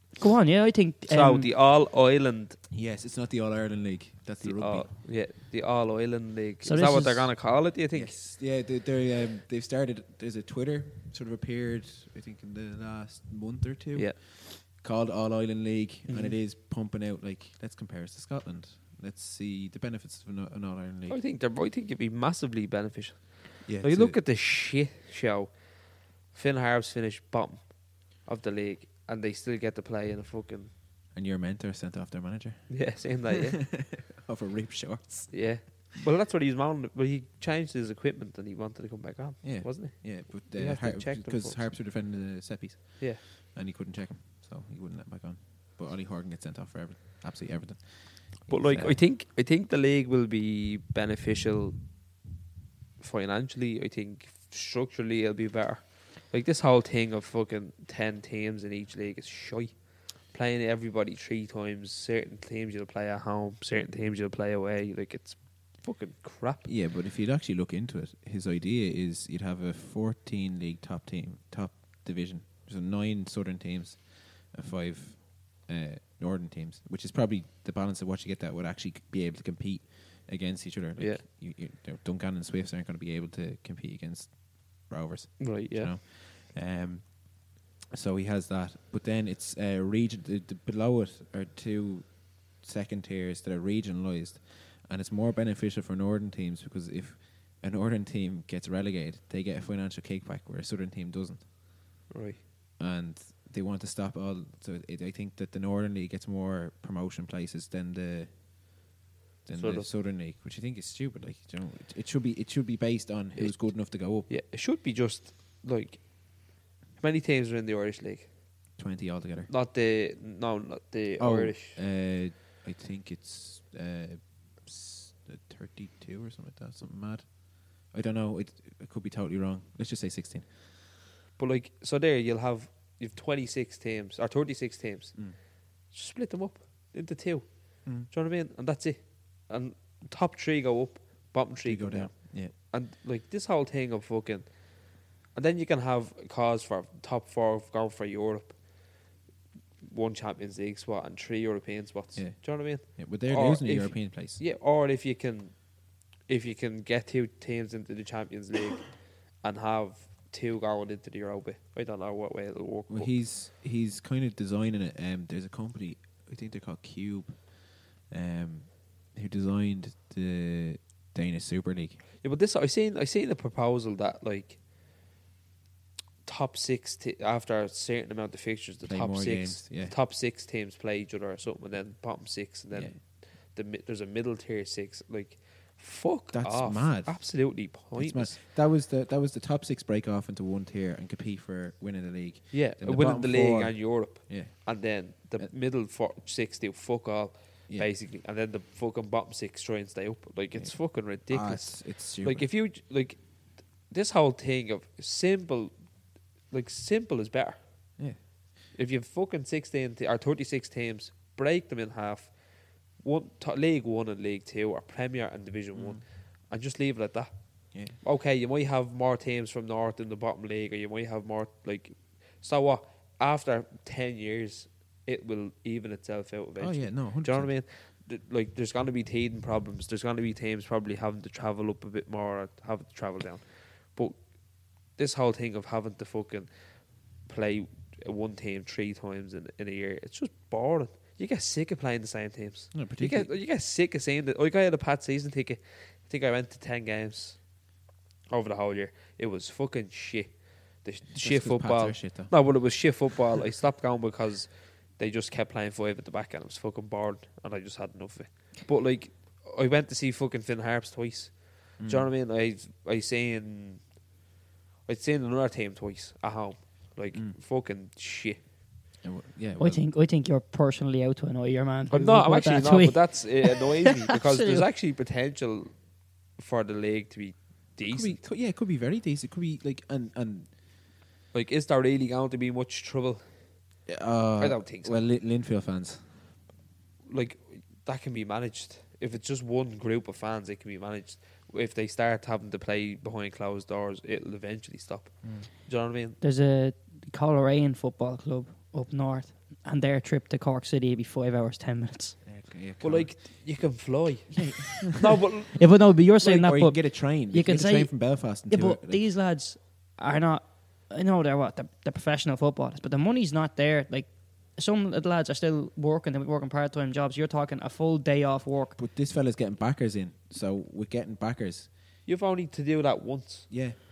Go on. Yeah, I think. so um, the All Ireland, Yes, it's not the All Ireland League. That's the, oh, the rugby. all, yeah, the All Ireland League. So is this that what is- they're gonna call it? Do you think? Yes, yeah, they, they um, they've started. There's a Twitter sort of appeared, I think, in the last month or two. Yeah. called All Ireland League, and it is pumping out like let's compare us to Scotland. Let's see the benefits of an, an All Ireland I League. think they're, I think it'd be massively beneficial. Oh, Yeah, Now you it's look a- at the shit show. Finn Harps finished bottom of the league, and they still get to play in a fucking and your mentor sent off their manager yeah, same like yeah, off a rape shorts. yeah. Well, that's what he was mounting. Well, he changed his equipment and he wanted to come back on, Yeah, wasn't yeah, but You uh, have to check them because first. Harps were defending the set piece, he? Yeah. and he couldn't check him, so he wouldn't let him back on. But Ollie Horgan gets sent off for everything, absolutely everything. But He's, like, uh, I think I think the league will be beneficial financially. I think structurally it'll be better. Like this whole thing of fucking ten teams in each league is shite. Playing everybody three times, certain teams you'll play at home, certain teams you'll play away. Like it's fucking crap. Yeah, but if you'd actually look into it, his idea is you'd have a 14 league top team, top division. So nine southern teams, and uh, five uh, northern teams, which is probably the balance of what you get that would actually be able to compete against each other. Like Yeah. you, you know, Duncan and Swifts aren't going to be able to compete against Rovers. Right, you yeah. know? Um, so he has that, but then it's uh, region the, the below it are two second tiers that are regionalised, and it's more beneficial for northern teams because if a northern team gets relegated, they get a financial kickback where a southern team doesn't Right. and they want to stop all. So it, I think that the Northern League gets more promotion places than the than Southern. the Southern League, which I think is stupid. Like you know, it, it should be it should be based on who's It- good enough to go up Yeah, it should be just like how many teams are in the Irish league? twenty altogether. Not the no, not the Oh, Irish. Uh, I think it's uh, s- uh, thirty-two or something like that. Something mad. I don't know. It, it could be totally wrong. Let's just say sixteen. But like, so there you'll have you've twenty six teams or thirty six teams. Mm. Just split them up into two. Mm. Do you know what I mean? And that's it. And top three go up, bottom three You go down. Yeah. And like this whole thing of fucking, and then you can have a cause for top four going for Europe, one Champions League spot and three European spots. Yeah. Do you know what I mean? yeah. But they're Or losing a if- European place. Yeah, or if you can, if you can get two teams into the Champions League, and have two going into the Europa. I don't know what way it'll work. Well, but- he's he's kind of designing it. Um, there's a company I think they're called Cube, um, who designed the Danish Super League. Yeah, but this I seen I seen a proposal that like top six t- after a certain amount of fixtures, the Play top more six, games, yeah. the top six teams play each other or something, and then bottom six, and then the mi- there's a middle tier six. Like, fuck, That's off. mad. Absolutely It's mad. pointless. That was the that was the top six break off into one tier and compete for winning the league. Yeah, Then the winning bottom the league four- and Europe, Yeah, and then the Uh, middle four, six do fuck all. Yeah. Basically, and then the fucking bottom six try and stay up. Like it's Yeah. fucking Ah, ridiculous. it's, it's stupid. Like if you like this whole thing of simple, like simple is better. yeah, If you have fucking sixteen te- or thirty six teams, break them in half. One to league one and league two, or Premier and Division Mm. one, and just leave it at that. yeah, Okay, you might have more teams from North in the bottom league, or you might have more like. So what? After ten years, it will even itself out eventually. oh yeah, no, 100%. Do you know what I mean? Th- Like, there's going to be teething problems. There's going to be teams probably having to travel up a bit more, or having to travel down. But this whole thing of having to fucking play one team three times in, in a year, it's just boring. You get sick of playing the same teams. No, You get particularly you get sick of seeing that. Like I had a pat season ticket. I think I went to ten games over the whole year. It was fucking shit. The sh- That's shit 'cause Pats football. are shit, though. No, but it was shit football. I stopped going because they just kept playing five at the back, and I was fucking bored, and I just had enough of it. But like, I went to see fucking Finn Harps twice. Do you know what I mean? I I seen I'd seen another team twice at home. Like fucking shit. Yeah, well- yeah, I well, think I think you're personally out to annoy your man. I'm who not. I'm bought actually that not. But tweet. that's it annoys me because there's Absolutely. actually potential for the league to be it could be, decent. could- yeah, it could be very decent. It could be like and and Like, is there really going to be much trouble? uh, I don't think so. Well, Lin- Linfield fans, Like, that can be managed. If it's just one group of fans, it can be managed. If they start having to play behind closed doors, it'll eventually stop. Mm. Do you know what I mean? There's a Coleraine football club up north, and their trip to Cork City would be five hours ten minutes. yeah, But like, you can fly. no, but Yeah, but no, but you're saying or that, you but can get a train. you can get a train say- from Belfast. and Yeah, do but it, like- these lads are not. I know they're what they're, they're professional footballers, but the money's not there. Like some of the lads are still working, they're working part time jobs. You're talking a full day off work. But this fella's getting backers in, so we're getting backers. you've only to do that once. Yeah,